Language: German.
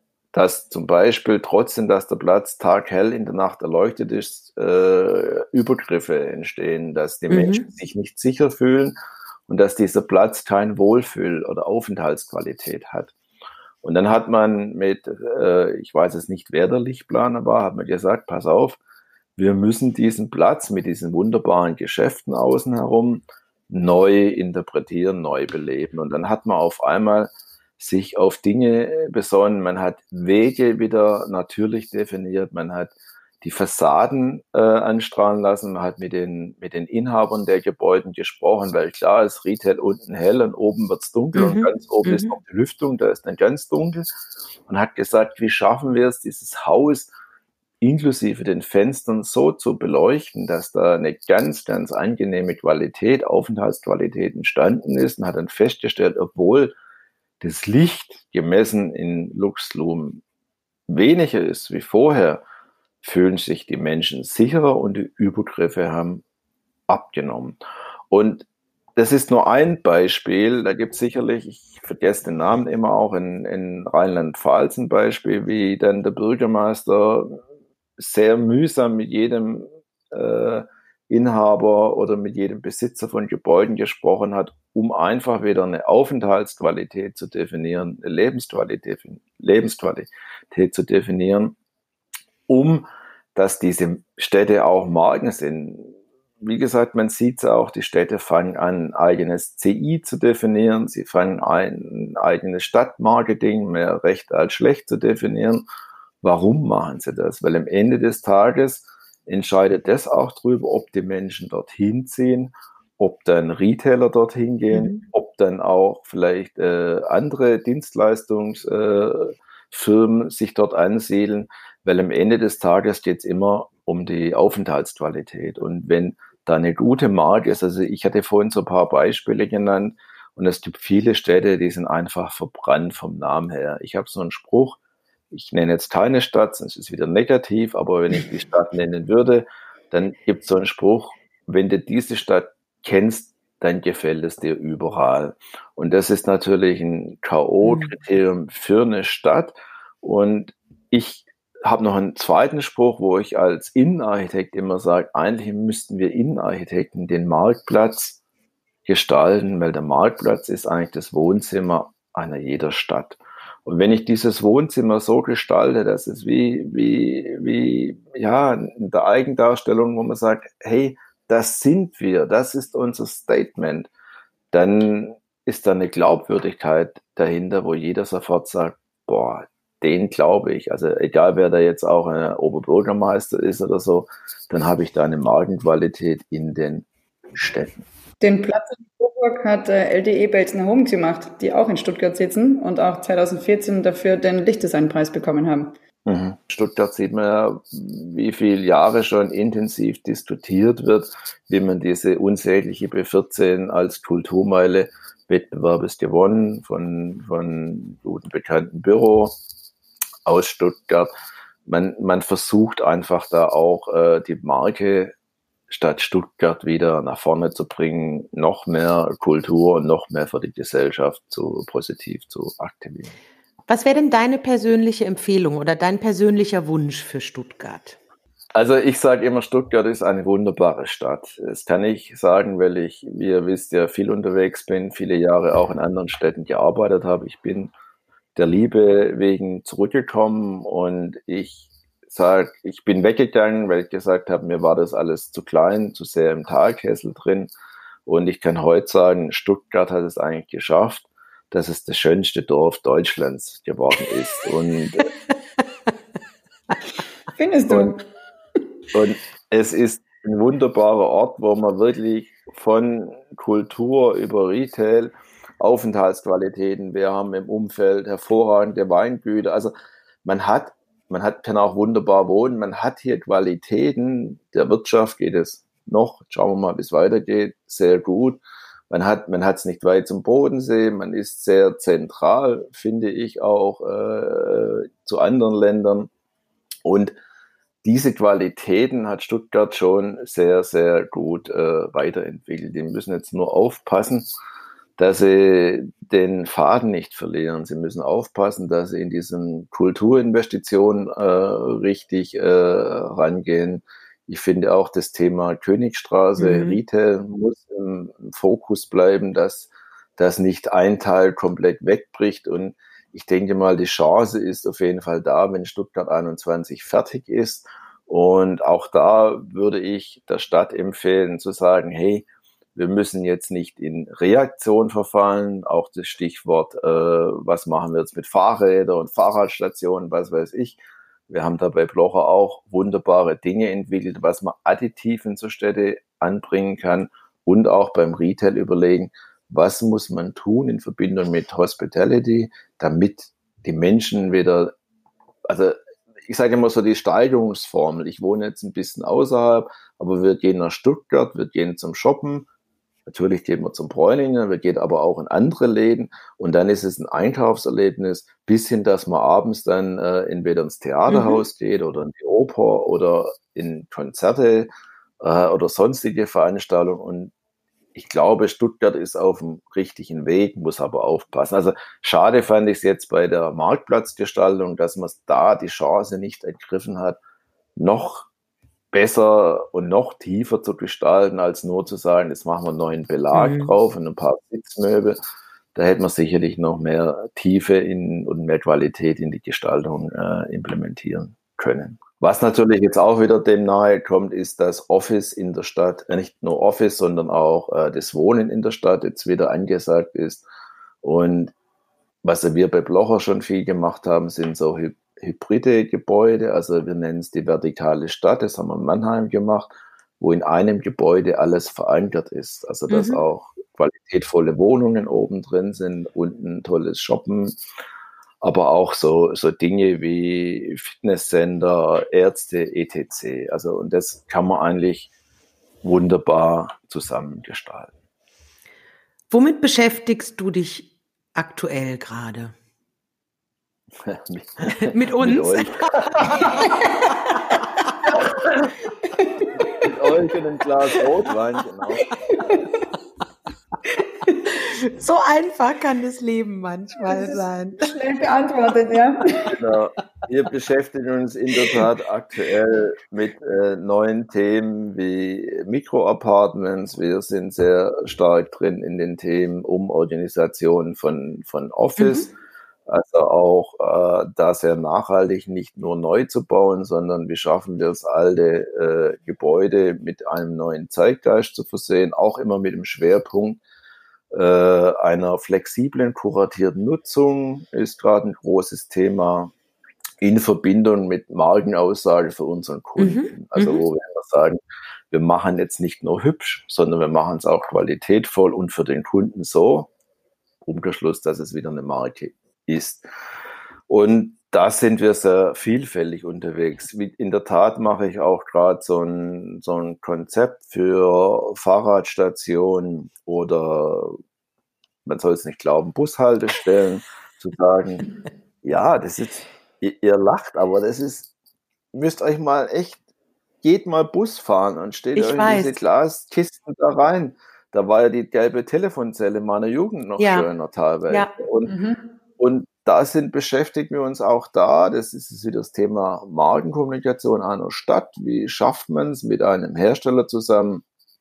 Dass zum Beispiel trotzdem, dass der Platz taghell in der Nacht erleuchtet ist, äh, Übergriffe entstehen, dass die mhm. Menschen sich nicht sicher fühlen und dass dieser Platz kein Wohlfühl- oder Aufenthaltsqualität hat. Und dann hat man mit, äh, ich weiß es nicht, wer der Lichtplaner war, hat man gesagt, pass auf, wir müssen diesen Platz mit diesen wunderbaren Geschäften außen herum neu interpretieren, neu beleben. Und dann hat man auf einmal sich auf Dinge besonnen. Man hat Wege wieder natürlich definiert. Man hat die Fassaden äh, anstrahlen lassen. Man hat mit den, mit den Inhabern der Gebäuden gesprochen, weil klar ist, Retail unten hell und oben wird's dunkel mhm. und ganz oben mhm. ist noch die Lüftung, da ist dann ganz dunkel. Und hat gesagt, wie schaffen wir es, dieses Haus inklusive den Fenstern so zu beleuchten, dass da eine ganz, ganz angenehme Qualität, Aufenthaltsqualität entstanden ist und hat dann festgestellt, obwohl das Licht gemessen in Luxlumen weniger ist wie vorher, fühlen sich die Menschen sicherer und die Übergriffe haben abgenommen. Und das ist nur ein Beispiel. Da gibt es sicherlich, ich vergesse den Namen immer auch in, in Rheinland-Pfalz ein Beispiel, wie dann der Bürgermeister sehr mühsam mit jedem äh, Inhaber oder mit jedem Besitzer von Gebäuden gesprochen hat, um einfach wieder eine Aufenthaltsqualität zu definieren, eine Lebensqualität, Lebensqualität zu definieren, um dass diese Städte auch Marken sind. Wie gesagt, man sieht es auch, die Städte fangen an, ein eigenes CI zu definieren, sie fangen an, ein eigenes Stadtmarketing mehr recht als schlecht zu definieren Warum machen sie das? Weil am Ende des Tages entscheidet das auch darüber, ob die Menschen dorthin ziehen, ob dann Retailer dorthin gehen, mhm. ob dann auch vielleicht äh, andere Dienstleistungsfirmen äh, sich dort ansiedeln, weil am Ende des Tages geht es immer um die Aufenthaltsqualität. Und wenn da eine gute Marke ist, also ich hatte vorhin so ein paar Beispiele genannt, Und es gibt viele Städte, die sind einfach verbrannt vom Namen her. Ich habe so einen Spruch, ich nenne jetzt keine Stadt, sonst ist es wieder negativ, aber wenn ich die Stadt nennen würde, dann gibt es so einen Spruch, wenn du diese Stadt kennst, dann gefällt es dir überall. Und das ist natürlich ein K.O.-Kriterium für eine Stadt. Und ich habe noch einen zweiten Spruch, wo ich als Innenarchitekt immer sage, eigentlich müssten wir Innenarchitekten den Marktplatz gestalten, weil der Marktplatz ist eigentlich das Wohnzimmer einer jeder Stadt. Und wenn ich dieses Wohnzimmer so gestalte, dass es wie, wie, wie, ja, in der Eigendarstellung, wo man sagt, hey, das sind wir, das ist unser Statement, dann ist da eine Glaubwürdigkeit dahinter, wo jeder sofort sagt, boah, den glaube ich. Also egal, wer da jetzt auch ein Oberbürgermeister ist oder so, dann habe ich da eine Markenqualität in den Städten. Den Platz in Coburg hat äh, LDE Belzner Homes gemacht, die auch in Stuttgart sitzen und auch 2014 dafür den Lichtdesignpreis bekommen haben. Mhm. Stuttgart sieht man ja, wie viele Jahre schon intensiv diskutiert wird, wie man diese unsägliche B14 als Kulturmeile Wettbewerb ist gewonnen von, von guten bekannten Büro aus Stuttgart. Man, man versucht einfach da auch äh, die Marke Stadt Stuttgart wieder nach vorne zu bringen, noch mehr Kultur und noch mehr für die Gesellschaft zu positiv zu aktivieren. Was wäre denn deine persönliche Empfehlung oder dein persönlicher Wunsch für Stuttgart? Also ich sage immer, Stuttgart ist eine wunderbare Stadt. Das kann ich sagen, weil ich, wie ihr wisst, ja viel unterwegs bin, viele Jahre auch in anderen Städten gearbeitet habe. Ich bin der Liebe wegen zurückgekommen und ich sage, ich bin weggegangen, weil ich gesagt habe, mir war das alles zu klein, zu sehr im Talkessel drin. Und ich kann heute sagen, Stuttgart hat es eigentlich geschafft, dass es das schönste Dorf Deutschlands geworden ist. Und findest du? Und, und es ist ein wunderbarer Ort, wo man wirklich von Kultur über Retail Aufenthaltsqualitäten. Wir haben im Umfeld hervorragende Weingüter. Also man hat, man hat, kann auch wunderbar wohnen. Man hat hier Qualitäten. Der Wirtschaft geht es noch, schauen wir mal, wie es weitergeht, sehr gut. Man hat, man hat es nicht weit zum Bodensee. Man ist sehr zentral, finde ich auch, äh, zu anderen Ländern. Und diese Qualitäten hat Stuttgart schon sehr, sehr gut äh, weiterentwickelt. Die müssen jetzt nur aufpassen, dass sie den Faden nicht verlieren. Sie müssen aufpassen, dass sie in diesen Kulturinvestitionen äh, richtig äh, rangehen. Ich finde auch das Thema Königstraße, mhm. Retail muss im, im Fokus bleiben, dass das nicht ein Teil komplett wegbricht. Und ich denke mal, die Chance ist auf jeden Fall da, wenn Stuttgart 21 fertig ist. Und auch da würde ich der Stadt empfehlen zu sagen, hey, wir müssen jetzt nicht in Reaktion verfallen. Auch das Stichwort, äh, was machen wir jetzt mit Fahrrädern und Fahrradstationen, was weiß ich. Wir haben da bei Blocher auch wunderbare Dinge entwickelt, was man additiv in zur Städte anbringen kann und auch beim Retail überlegen, was muss man tun in Verbindung mit Hospitality, damit die Menschen wieder, also ich sage immer so die Steigerungsformel. Ich wohne jetzt ein bisschen außerhalb, aber wir gehen nach Stuttgart, wir gehen zum Shoppen, Natürlich gehen wir zum Bräuninger, wir gehen aber auch in andere Läden und dann ist es ein Einkaufserlebnis, bis hin, dass man abends dann äh, entweder ins Theaterhaus mhm. geht oder in die Oper oder in Konzerte äh, oder sonstige Veranstaltungen. Und ich glaube, Stuttgart ist auf dem richtigen Weg, muss aber aufpassen. Also schade fand ich es jetzt bei der Marktplatzgestaltung, dass man da die Chance nicht ergriffen hat, noch besser und noch tiefer zu gestalten, als nur zu sagen, jetzt machen wir einen neuen Belag mhm. drauf und ein paar Sitzmöbel. Da hätte man sicherlich noch mehr Tiefe in, und mehr Qualität in die Gestaltung äh, implementieren können. Was natürlich jetzt auch wieder dem nahe kommt, ist, dass Office in der Stadt, äh, nicht nur Office, sondern auch äh, das Wohnen in der Stadt jetzt wieder angesagt ist. Und was wir bei Blocher schon viel gemacht haben, sind so hybride Gebäude, also wir nennen es die vertikale Stadt, das haben wir in Mannheim gemacht, wo in einem Gebäude alles verankert ist. Also dass mhm. auch qualitätvolle Wohnungen oben drin sind, unten tolles Shoppen, aber auch so, so Dinge wie Fitnesscenter, Ärzte, etc. Also und das kann man eigentlich wunderbar zusammengestalten. Womit beschäftigst du dich aktuell gerade? Mit, mit uns? Mit euch. mit euch und einem Glas Rotwein, genau. So einfach kann das Leben manchmal das sein. Schnell beantwortet, ja. Genau. Wir beschäftigen uns in der Tat aktuell mit äh, neuen Themen wie Mikroapartments. Wir sind sehr stark drin in den Themen Umorganisation von, von Office. Mhm. Also auch äh, da sehr nachhaltig nicht nur neu zu bauen, sondern wie schaffen wir es, alte äh, Gebäude mit einem neuen Zeitgeist zu versehen, auch immer mit dem Schwerpunkt äh, einer flexiblen, kuratierten Nutzung ist gerade ein großes Thema in Verbindung mit Markenaussage für unseren Kunden. Mhm. Also mhm. wo wir sagen, wir machen jetzt nicht nur hübsch, sondern wir machen es auch qualitätvoll und für den Kunden so, Umgeschluss, dass es wieder eine Marke ist. Und da sind wir sehr vielfältig unterwegs. In der Tat mache ich auch gerade so ein, so ein Konzept für Fahrradstationen oder, man soll es nicht glauben, Bushaltestellen, zu sagen, ja, das ist, ihr, ihr lacht, aber das ist, müsst euch mal echt, geht mal Bus fahren und steht ich euch in diese Glaskisten da rein. Da war ja die gelbe Telefonzelle meiner Jugend noch ja. schöner teilweise. Ja. Und, mhm. Und da sind, beschäftigen wir uns auch da. Das ist wieder das Thema Markenkommunikation einer Stadt. Wie schafft man es mit einem Hersteller zusammen,